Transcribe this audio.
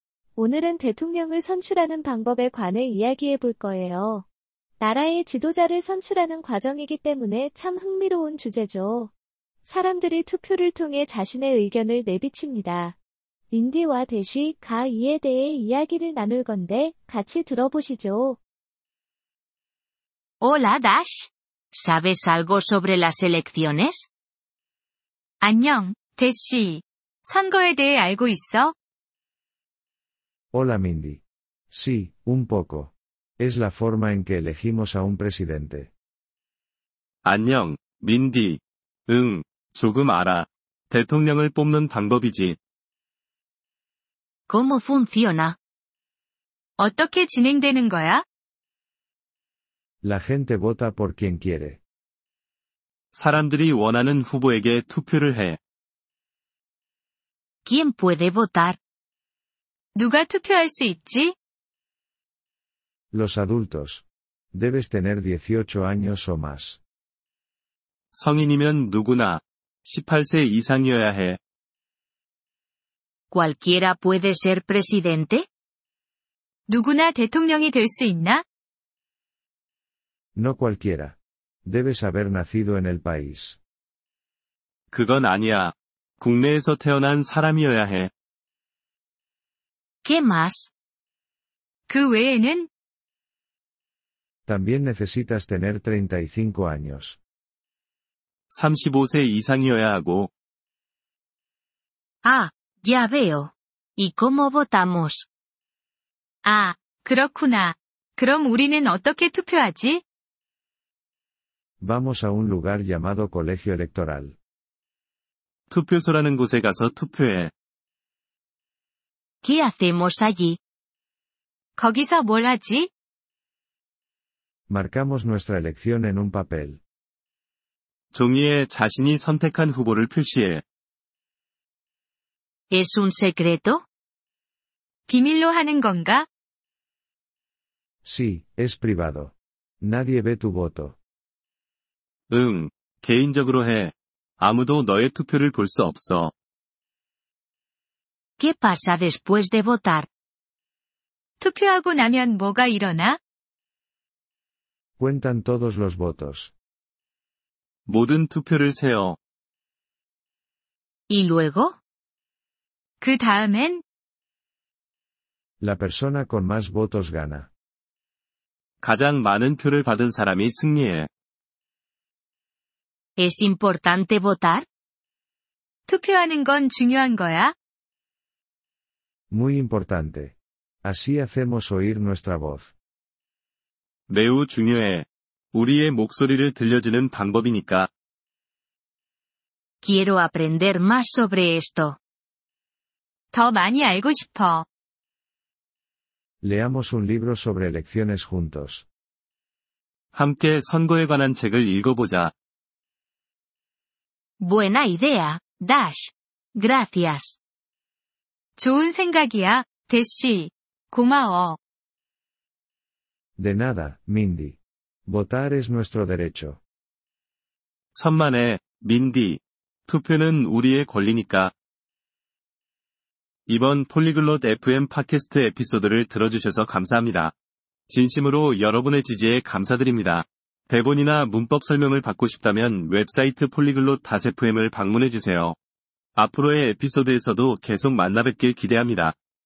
오늘은 대통령을 선출하는 방법에 관해 이야기해 볼 거예요. 나라의 지도자를 선출하는 과정이기 때문에 참 흥미로운 주제죠. 사람들이 투표를 통해 자신의 의견을 내비칩니다. 인디와 대쉬, 가 이에 대해 이야기를 나눌 건데 같이 들어보시죠. Hola Dash. ¿Sabes algo sobre las elecciones? 안녕, 대시. 선거에 대해 알고 있어? Hola Mindy. Sí, un poco. Es la forma en que elegimos a un presidente. 안녕, 민디. 응, 조금 알아. 대통령을 뽑는 방법이지. ¿Cómo funciona? 어떻게 진행되는 거야? La gente vota por quien quiere. 사람들이 원하는 후보에게 투표를 해. ¿Quién puede votar? 누가 투표할 수 있지? Los adultos. Debes tener 18 años o más. 성인이면 누구나 18세 이상이어야 해. ¿Cualquiera puede ser presidente? 누구나 대통령이 될 수 있나? No cualquiera. Debes haber nacido en el país. 그건 아니야. 국내에서 태어난 사람이어야 해. ¿Qué más? 그 외에는 También necesitas tener 35 años. 35세 이상이어야 하고, Ah, ya veo. ¿Y cómo votamos? 아, 그렇구나. 그럼 우리는 어떻게 투표하지? Vamos a un lugar llamado colegio electoral. 투표소라는 곳에 가서 투표해. ¿Qué hacemos allí? 거기서 뭘 하지? Marcamos nuestra elección en un papel. 종이에 자신이 선택한 후보를 표시해. ¿Es un secreto? 비밀로 하는 건가? Sí, es privado. Nadie ve tu voto. 응, 개인적으로 해. 아무도 너의 투표를 볼 수 없어. ¿Qué pasa después de votar? 투표하고 나면 뭐가 일어나? Cuentan todos los votos. 모든 투표를 세어. ¿Y luego? 그 다음엔 La persona con más votos gana. 가장 많은 표를 받은 사람이 승리해. ¿Es importante votar? 투표하는 건 중요한 거야? Muy importante. Así hacemos oír nuestra voz. 매우 중요해. 우리의 목소리를 들려주는 방법이니까. Quiero aprender más sobre esto. 더 많이 알고 싶어. Leamos un libro sobre elecciones juntos. 함께 선거에 관한 책을 읽어보자. Buena idea, Dash. Gracias. 좋은 생각이야, 대시. 고마워. De nada, Mindy. Votar es nuestro derecho. 천만에, 민디. 투표는 우리의 권리니까. 이번 폴리글롯 FM 팟캐스트 에피소드를 들어주셔서 감사합니다. 진심으로 여러분의 지지에 감사드립니다. 대본이나 문법 설명을 받고 싶다면 웹사이트 폴리글롯 FM을 방문해주세요. 앞으로의 에피소드에서도 계속 만나뵙길 기대합니다.